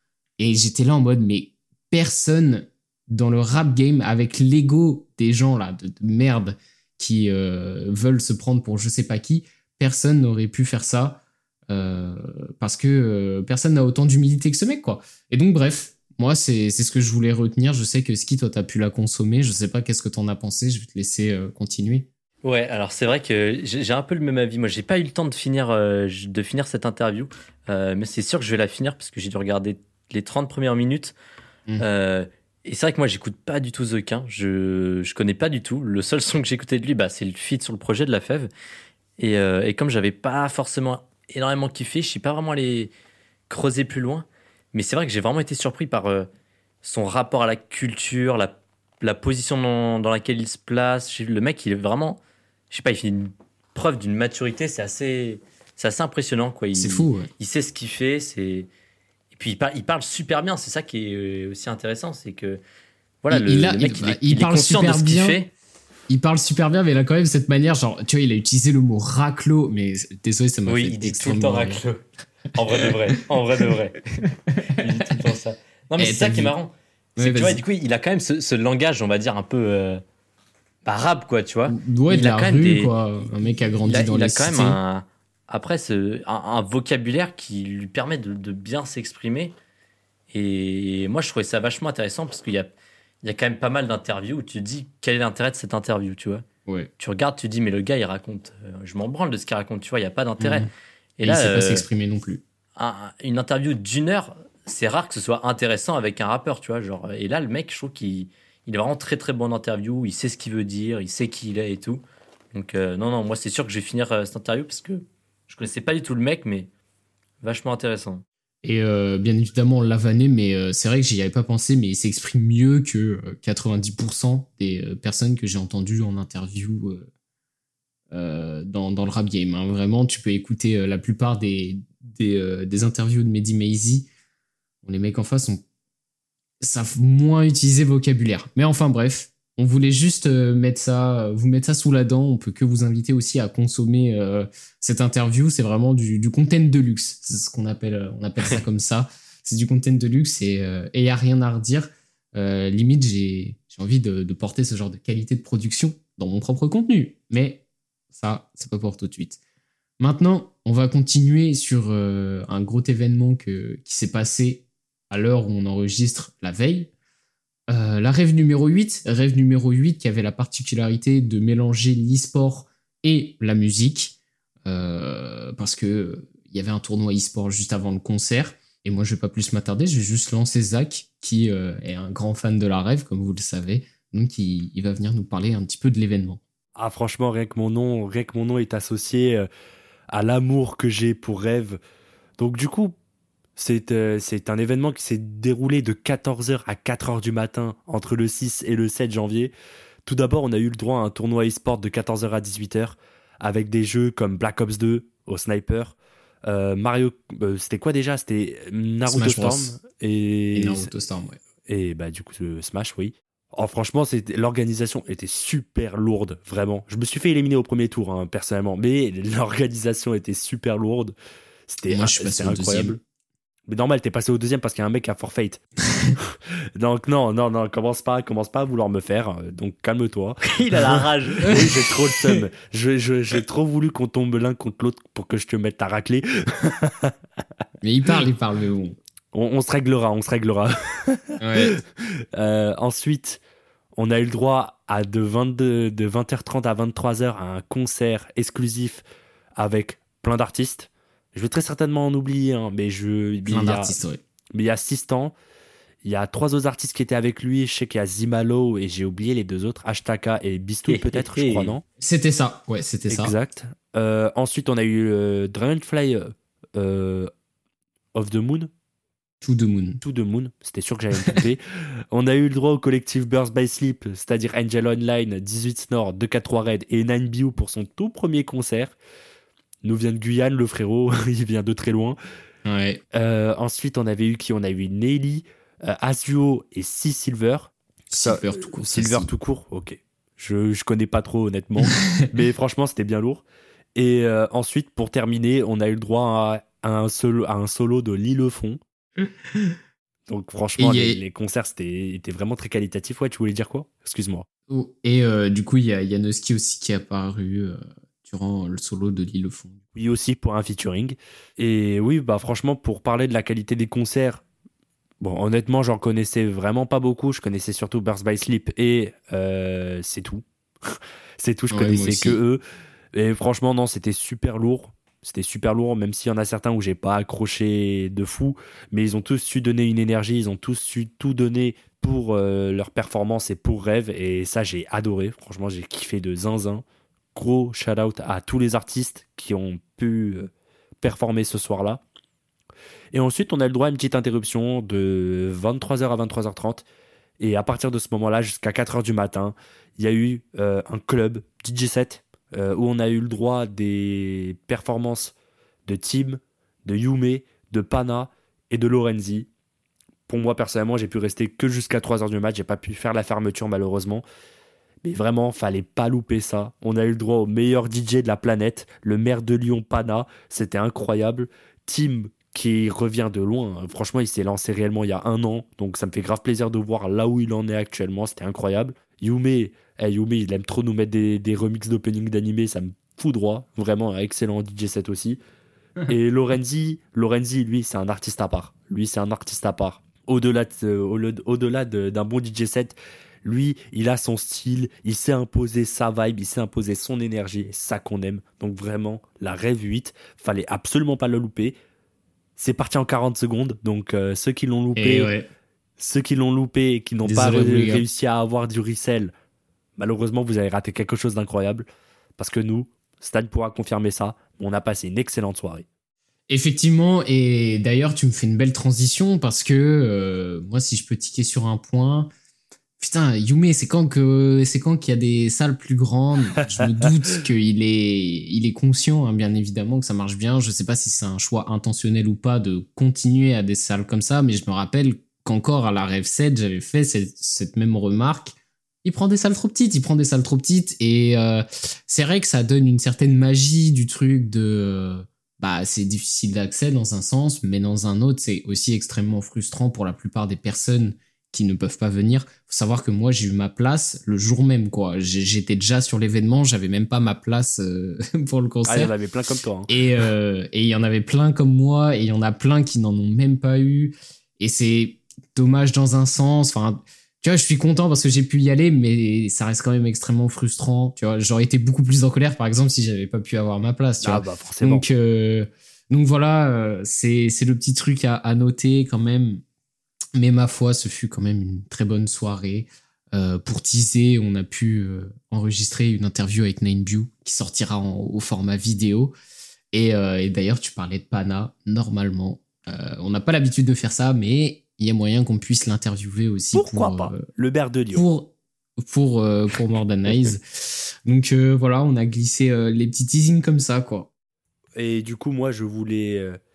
Et j'étais là en mode, mais personne dans le rap game, avec l'ego des gens là, de, merde, qui euh, veulent se prendre pour je sais pas qui, personne n'aurait pu faire ça. Euh, parce que euh, personne n'a autant d'humilité que ce mec, quoi. Et donc, bref, moi, c'est ce que je voulais retenir. Je sais que Ski, toi, t'as pu la consommer. Je sais pas qu'est-ce que t'en as pensé? Je vais te laisser continuer. Ouais, alors c'est vrai que j'ai un peu le même avis. Moi, j'ai pas eu le temps de finir, de finir cette interview, mais c'est sûr que je vais la finir parce que j'ai dû regarder les 30 premières minutes. Mmh. Euh, et c'est vrai que moi, j'écoute pas du tout The Je, je connais pas du tout. Le seul son que j'écoutais de lui, bah, c'est le feat sur le projet de La Fève. Et, euh, et comme j'avais pas forcément énormément kiffé, je suis pas vraiment allé creuser plus loin. Mais c'est vrai que j'ai vraiment été surpris par euh, son rapport à la culture, la, la position dans, dans, laquelle il se place. Le mec, il est vraiment, je sais pas, il fait une preuve d'une maturité. C'est assez, c'est assez impressionnant, quoi. C'est fou. Il sait ce qu'il fait. C'est, puis il, parle super bien, c'est ça qui est euh, aussi intéressant, c'est que voilà, il, le, mec, il, parle super bien. Il parle super bien, mais il a quand même cette manière, genre, tu vois, il a utilisé le mot raclo, mais désolé, ça m'a oui, fait il dit tout le temps raclo. En vrai de vrai, en vrai de vrai. il dit tout le temps ça. Non, mais eh, c'est ça qui est marrant. Que tu vois, du coup, il a quand même ce, langage, on va dire, un peu euh, arabe, quoi, tu vois. Ouais, il a quand même des... quoi. Un mec qui a grandi dans il a quand même un, après, c'est un, vocabulaire qui lui permet de, bien s'exprimer. Et moi, je trouvais ça vachement intéressant parce qu'il y a, il y a quand même pas mal d'interviews où tu te dis quel est l'intérêt de cette interview, tu vois? Ouais. Tu regardes, tu te dis, mais le gars, il raconte. Euh, je m'en branle de ce qu'il raconte, tu vois, il n'y a pas d'intérêt. Mmh. Et, là, il sait pas euh, s'exprimer non plus. une interview d'une heure, c'est rare que ce soit intéressant avec un rappeur, tu vois. Genre, et là, le mec, je trouve qu'il il est vraiment très très bon en interview. Il sait ce qu'il veut dire, il sait qui il est et tout. Donc, euh, non, non, moi, c'est sûr que je vais finir cette interview parce que je connaissais pas du tout le mec, mais vachement intéressant. Et euh, bien évidemment, on l'a vanné, mais c'est vrai que j'y avais pas pensé, mais il s'exprime mieux que 90% des personnes que j'ai entendues en interview dans, le rap game. Hein. Vraiment, tu peux écouter la plupart des, interviews de Mehdi Maizy les mecs en face ont, savent moins utiliser vocabulaire. Mais enfin bref, on voulait juste euh, mettre ça, euh, vous mettre ça sous la dent. On peut que vous inviter aussi à consommer euh, cette interview. C'est vraiment du, du content de luxe. C'est ce qu'on appelle, on appelle ça comme ça. C'est du content de luxe et il n'y a rien à redire. limite, j'ai envie de, de, porter ce genre de qualité de production dans mon propre contenu. Mais ça, c'est pas pour tout de suite. Maintenant, on va continuer sur un gros événement que, qui s'est passé à l'heure où on enregistre la veille. Euh, la rêve numéro 8, rêve numéro 8 qui avait la particularité de mélanger l'e-sport et la musique, euh, parce que il y avait un tournoi e-sport juste avant le concert. Et moi, je vais pas plus m'attarder, je vais juste lancer Zach, qui euh, est un grand fan de la rêve, comme vous le savez. Donc, il, va venir nous parler un petit peu de l'événement. Ah, franchement, rien mon nom, rien que mon nom est associé à l'amour que j'ai pour rêve. Donc, du coup, euh, c'est un événement qui s'est déroulé de 14h à 4h du matin entre le 6 et le 7 janvier. Tout d'abord, on a eu le droit à un tournoi e-sport de 14h à 18h avec des jeux comme Black Ops 2 au sniper. Euh, Mario, euh, c'était quoi déjà? C'était Naruto Storm et... Naruto Storm, ouais. Et bah du coup Smash, oui. Oh, franchement, l'organisation était super lourde, vraiment. Je me suis fait éliminer au premier tour, hein, personnellement, mais l'organisation était super lourde. C'était incroyable. Mais normal, t'es passé au deuxième parce qu'il y a un mec a forfait. donc non, non, non, commence pas, commence pas à vouloir me faire. Donc calme-toi. Il a la rage. j'ai trop le seum. J'ai trop voulu qu'on tombe l'un contre l'autre pour que je te mette ta raclée. mais il parle, il parle, mais bon. On, se réglera, on se réglera. ouais. euh, ensuite, on a eu le droit à de, 22, de 20h30 à 23h à un concert exclusif avec plein d'artistes. Je vais très certainement en oublier, hein, mais je. Plein d'artistes, oui. Mais il y a Sistan, il y a trois autres artistes qui étaient avec lui. Je sais qu'il y a Zimalo et j'ai oublié les deux autres, Ashtaka et Bistou peut-être, je crois, non? C'était ça, ouais, c'était ça. Exact. Euh, ensuite, on a eu euh, Dragonfly euh, of the Moon. To the Moon. To the Moon, c'était sûr que j'allais me tromper. on a eu le droit au collectif Burst by Sleep, c'est-à-dire Angel Online, 18 Snore, 243 Red et 9BU pour son tout premier concert nous vient de Guyane, le frérot, il vient de très loin. Ouais. Euh, ensuite, on avait eu qui? On a eu Nelly, euh, Azio et Sea Silver. Silver tout court. Silver tout court, ok. Je, je connais pas trop honnêtement, mais franchement c'était bien lourd. Et euh, ensuite, pour terminer, on a eu le droit à, un, solo, à un solo de Lille Fond. Donc franchement, les, concerts c'était, étaient vraiment très qualitatifs. Ouais, tu voulais dire quoi? Excuse-moi. Oh, et du coup, il y a Yanoski aussi qui est apparu durant le solo de au fond. Oui, aussi pour un featuring. Et oui, bah franchement, pour parler de la qualité des concerts, bon, honnêtement, j'en connaissais vraiment pas beaucoup. Je connaissais surtout Burst by Sleep et euh, c'est tout. c'est tout, je connaissais que eux. Et franchement, non, c'était super lourd. C'était super lourd, même s'il y en a certains où j'ai pas accroché de fou, mais ils ont tous su donner une énergie, ils ont tous su tout donner pour euh, leur performance et pour rêve, et ça j'ai adoré. Franchement, j'ai kiffé de zinzin gros shout out à tous les artistes qui ont pu euh, performer ce soir-là. Et ensuite, on a le droit à une petite interruption de 23h à 23h30. Et à partir de ce moment-là, jusqu'à 4h du matin, il y a eu euh, un club DJ set euh, où on a eu le droit des performances de Tim, de Yume, de Pana et de Lorenzi. Pour moi, personnellement, j'ai pu rester que jusqu'à 3h du match. J'ai pas pu faire la fermeture, malheureusement. Mais vraiment, fallait pas louper ça. On a eu le droit au meilleur DJ de la planète, le maire de Lyon, Pana. C'était incroyable. Tim, qui revient de loin. Franchement, il s'est lancé réellement il y a un an. Donc ça me fait grave plaisir de voir là où il en est actuellement. C'était incroyable. Yume, Yume, il aime trop nous mettre des, des remixes d'opening d'animé. Ça me fout droit. Vraiment, un excellent DJ set aussi. Et Lorenzi, Lorenzi, lui, c'est un artiste à part. Lui, c'est un artiste à part. Au-delà au-delà d'un bon DJ set, lui, il a son style, il sait imposer sa vibe, il sait imposer son énergie, ça qu'on aime. Donc vraiment, la Rêve 8, fallait absolument pas le louper. c'est parti en 40 secondes. Donc ceux qui l'ont loupé, ceux qui l'ont loupé et qui n'ont pas réussi à avoir du resell, malheureusement vous avez raté quelque chose d'incroyable. Parce que nous, Stan pourra confirmer ça. On a passé une excellente soirée. Effectivement, et d'ailleurs, tu me fais une belle transition parce que euh, moi, si je peux tiquer sur un point, putain, Yume, c'est quand que c'est quand qu'il y a des salles plus grandes? Je me doute qu'il est, il est conscient, hein, bien évidemment, que ça marche bien. Je sais pas si c'est un choix intentionnel ou pas de continuer à des salles comme ça, mais je me rappelle qu'encore à la Rêve 7, j'avais fait cette, cette même remarque il prend des salles trop petites, il prend des salles trop petites et euh, c'est vrai que ça donne une certaine magie du truc de bah c'est difficile d'accès dans un sens, mais dans un autre c'est aussi extrêmement frustrant pour la plupart des personnes qui ne peuvent pas venir. Faut savoir que moi j'ai eu ma place le jour même quoi. J'étais déjà sur l'événement, j'avais même pas ma place euh, pour le concert. Ah, il y en avait plein comme toi. Hein. Et euh, et il y en avait plein comme moi et il y en a plein qui n'en ont même pas eu. Et c'est dommage dans un sens. Enfin tu vois, je suis content parce que j'ai pu y aller, mais ça reste quand même extrêmement frustrant. Tu vois, j'aurais été beaucoup plus en colère, par exemple, si j'avais pas pu avoir ma place. Tu ah, bah forcément. Donc, euh, donc voilà, c'est c'est le petit truc à, à, noter quand même. Mais ma foi, ce fut quand même une très bonne soirée. Euh, pour teaser, on a pu euh, enregistrer une interview avec Nineview qui sortira au format vidéo. Et, euh, et d'ailleurs, tu parlais de Pana. Normalement, on n'a pas l'habitude de faire ça, mais il y a moyen qu'on puisse l'interviewer aussi. Pourquoi pour, pas Le bear de Lyon. Pour, pour, pour More Donc voilà, on a glissé les petits teasings comme ça, quoi. Et du coup, moi, je voulais